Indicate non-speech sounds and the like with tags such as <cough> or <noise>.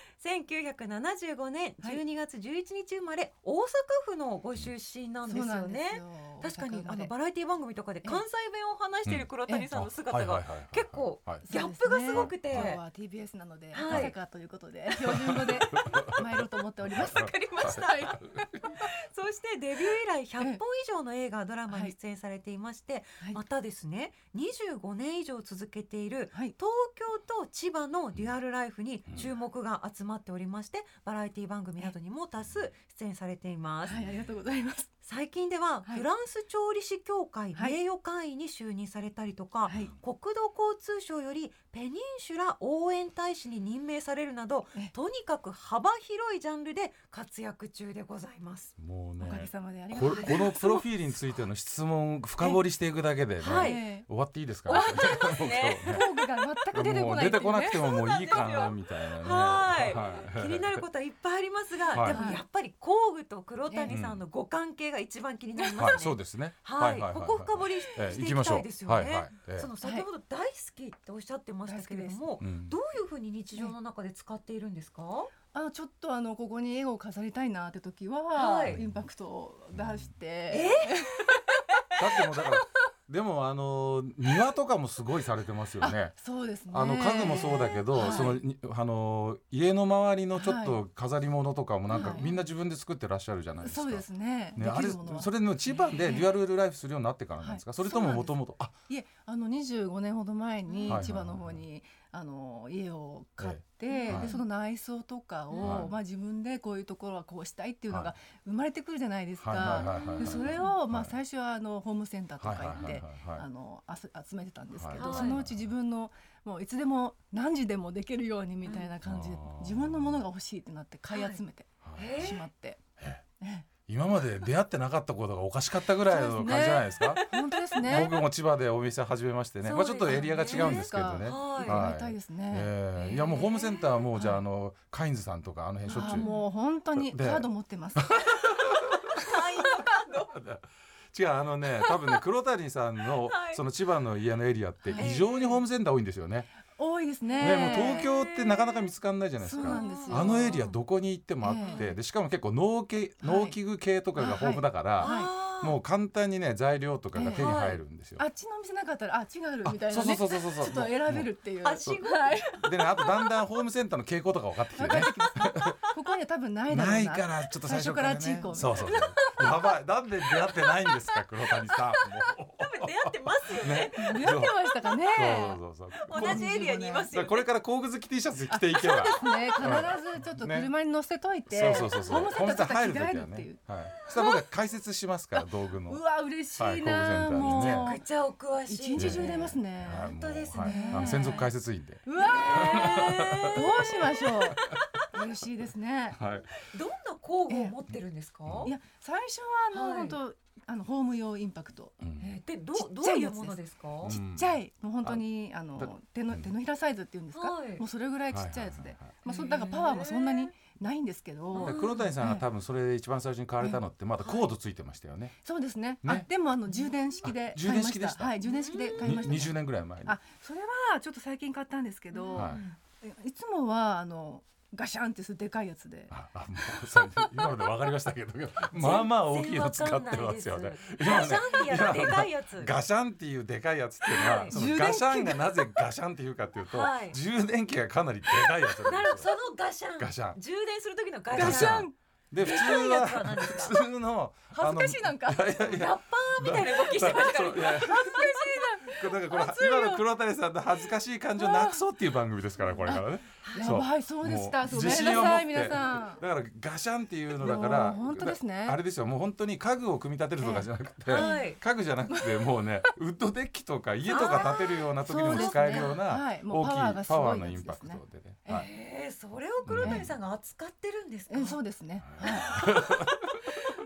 1975年12月11日生まれ、大阪府のご出身なんですよね確かにあのバララエティ番組とかでええ関西弁を話している黒谷さんの姿はいがはいはいはい結構はいギャップがすごくて今日は TBS なのではいまさかということで標準語で来100本以上の映画ドラマに出演されていまして、はいまたですね25年以上続けているはい東京と千葉のデュアルライフに注目が集まっておりましてバラエティ番組などにも多数出演されています、はい、ありがとうございます。最近でははいフランス調理師協会はい名誉会員に就任されたりとか、はい、国土交通省よりペニンシュラ応援大使に任命されるなどえとにかく幅広いジャンルで活躍中でござい <laughs> ます。もうおかげねさまでありがとうこございます。このプロフィールについての質問深掘りしていくだけでね、はいえ終わっていいですか終わっちゃいます <laughs> ねえ工具が全く出てもこうない出ってていこうなねくてももういいかなみたいなね。はいは気になることはいっぱいありますが、はいでもやっぱり工具と黒谷さんのご関係が一番気になりますね。はい、そうですね。はい、ここ深掘りしえしていえ行ききましょたういです。よね。はいはい。ええその先ほど大好きっておっしゃってましたけれども、うんどういうふうに日常の中で使っているんですか？あのちょっとあのここに絵を飾りたいなって時は、はいインパクトを出して、だってもうだからでもあの庭とかもすごいされてますよね。そうですね。あの家具もそうだけど、はいそのにあの家の周りのちょっと飾り物とかもなんか、はいみんな自分で作ってらっしゃるじゃないですか。そうですね。ね、であきれるものはそれの千葉でえデえュアルライフするようになってからなんですか、はいそれとももともとあいえあの25年ほど前にはい千葉の方にあの家を買って、えはいでその内装とかを、はいまあ、自分でこういうところはこうしたいっていうのはが生まれてくるじゃないですか。はいはいはいはいでそれはを、まはあ、い最初はあのホームセンターといか行っはいてはいあはいのあす集めてたんですけはどいそのうち自分のもういつでも何時でもできるようにみたいな感じでうん自分のものが欲しいってなって買い集めてはいえしまって。ね今まで出会ってなかったことがおかしかったぐらいの感じじゃないですか。本当です <laughs> ね。僕も千葉でお店始めましてね、まあちょっとエリアが違うんですけどね。ははいい、はいありがたいですね。ええいやもうホームセンターはもうじゃあはいあのカインズさんとかあの辺しょっちあゅーもう本当にカでード持って <laughs> ます。う。違うあのね多分ね黒谷さん <laughs> のはいその千葉の家のエリアってはい異常にホームセンター多いんですよね。多いですねね。もう東京ってなかなか見つかんないじゃないですそうなかん。ですよあのエリアどこに行ってもあっえてでしかも結構農系農機具系とかが豊富だからはいもう簡単にね材料とかが手に入るんですよあ。っちのお店なかったらあっちがあるみたいそなうそね。うそちょうそうそう。っと選べるっていう。あはいすごいでねあとだんだんホームセンターの傾向とか分かってきて分ねかってきます。ここには多分ないだろうな。ないからちょっと最初からね最初からチンコそうそうそうやばいなんで出会ってないんですか黒谷さんも多分出会ってますようね出会ってましたかね。そうそうそうそう同じエリアにいますよ、こね。これから工具好き T シャツ着ていけばね必ずちょっと車に乗せといて、そうそうそうそうホームセンターホーちょっと着替時えるっていう。はいそしたら僕は解説しますから道具のうわ嬉しいはな、いホームセンターにねもめうっちゃお詳しい。一日中出ますね。はい本当ですねもうはいあの専属解説員でうわえどうしましょう。 <laughs> 嬉しいですね。はいーどんな工具を持ってるんですか？いや最初はあの、はい本当あのホーム用インパクト。うんえーでどちうっどちうゃいいやうつですものですか？うんちっちゃいもう本当にあだの手のうん手のひらサイズっていうんですか、はいもうそれぐらいちっちゃいやつはでは、はまあそだからパワーもそんなにないんですけへど、ーで黒谷さんが多分それで一番最初に買われたのってまだコードついてましたよねそうですね。ねあでもあの充電式であ充買電いまし式た。でしたはい充電式で買いました、に20年ぐらい前にあそれはちょっと最近買ったんですけど、はいい、つもはあのガシャンってするでかいやつで、あ、あもうそれ今ので分かりましたけどまあまあ大きいの使ってますよね今ガシねャンってやるでかいやつ。ガシャンっていうでかいやつっていうのは、はいそのガシャンがなぜガシャンっていうかっていうと、はい充電器がかなりでかいやつななんるほどですそよ。のガシャン。ガシャン充電する時のガシャン。ガシャンで普通いやつはは何です普通の恥ずかしいなんかあのいやいやいラッやパーみたいな動きしてましたからそういやこれなんかこれ今の黒谷さんの恥ずかしい感情をなくそうっていう番組ですからこれからね。やばいそうでした。もそううごめんなさい皆さん。だからガシャンっていうのだからもう本当ですねあれですよもう本当に家具を組み立てるとかじゃなくて、はい家具じゃなくてもうねウッドデッキとか家とか建てるような時にも使えるようあそうなですねはいもう大きパワーがいすパごワーいやつですねのインパクトでね。えーはいえー、それを黒谷さんが扱ってるんですか。えそうですね。はい